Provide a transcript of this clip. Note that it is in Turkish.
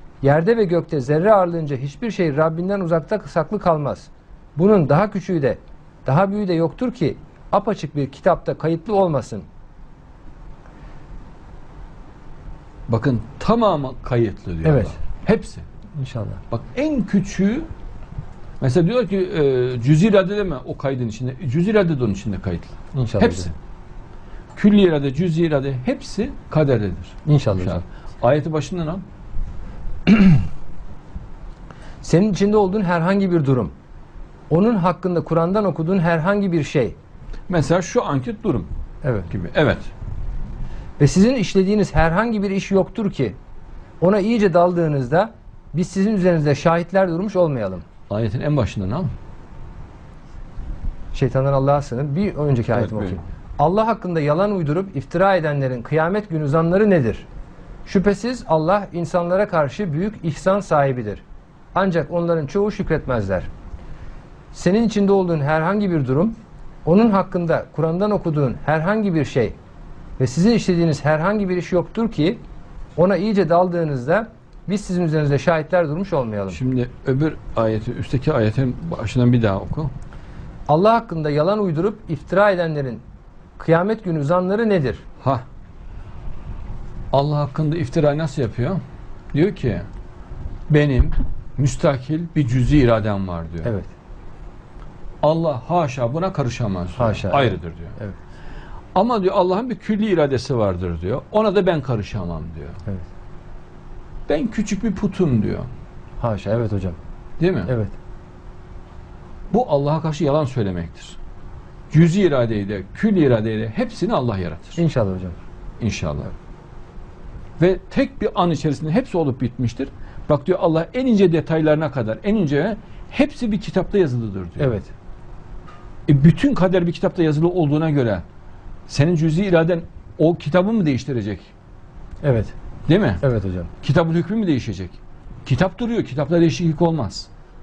Yerde ve gökte zerre ağırlığınca hiçbir şey Rabbinden uzakta saklı kalmaz. Bunun daha küçüğü de daha büyüğü de yoktur ki apaçık bir kitapta kayıtlı olmasın. Bakın tamamı kayıtlı diyor. Evet. Hepsi. İnşallah. Bak en küçüğü mesela diyor ki e, cüz irade deme o kaydın içinde. Cüz irade de onun içinde kayıtlı. İnşallah. hepsi. hocam. Külli irade, cüz irade hepsi kaderdedir. İnşallah. İnşallah. hocam. Ayeti başından al. Senin içinde olduğun herhangi bir durum, onun hakkında Kur'an'dan okuduğun herhangi bir şey Mesela şu anki durum evet. gibi. Evet. ve sizin işlediğiniz herhangi bir iş yoktur ki ona iyice daldığınızda biz sizin üzerinizde şahitler durmuş olmayalım. Ayetin en başından al. Şeytandan Allah'a sığınır. Bir önceki ayetimi buyurun. okuyayım. Allah hakkında yalan uydurup iftira edenlerin kıyamet günü zanları nedir? Şüphesiz Allah insanlara karşı büyük ihsan sahibidir. Ancak onların çoğu şükretmezler. Senin içinde olduğun herhangi bir durum, onun hakkında Kur'an'dan okuduğun herhangi bir şey ve sizin işlediğiniz herhangi bir iş yoktur ki ona iyice daldığınızda biz sizin üzerinizde şahitler durmuş olmayalım. Şimdi öbür ayeti, üstteki ayetin başından bir daha oku. Allah hakkında yalan uydurup iftira edenlerin kıyamet günü zanları nedir? Ha. Allah hakkında iftira nasıl yapıyor? Diyor ki benim müstakil bir cüzi iradem var diyor. Evet. Allah haşa buna karışamaz. diyor. Haşa. Ayrıdır diyor. Evet. Ama diyor Allah'ın bir külli iradesi vardır diyor. Ona da ben karışamam diyor. Evet. Ben küçük bir putum diyor. Haşa evet hocam. Değil mi? Evet. Bu Allah'a karşı yalan söylemektir. De, külli iradeyi de hepsini Allah yaratır. İnşallah hocam. İnşallah. Ve tek bir an içerisinde hepsi olup bitmiştir. Bak diyor Allah en ince detaylarına kadar, en ince hepsi bir kitapta yazılıdır diyor. Evet. E bütün kader bir kitapta yazılı olduğuna göre senin cüzi iraden o kitabı mı değiştirecek? Evet. Değil mi? Evet hocam. Kitabın hükmü mü değişecek? Kitap duruyor. Kitapta değişiklik olmaz.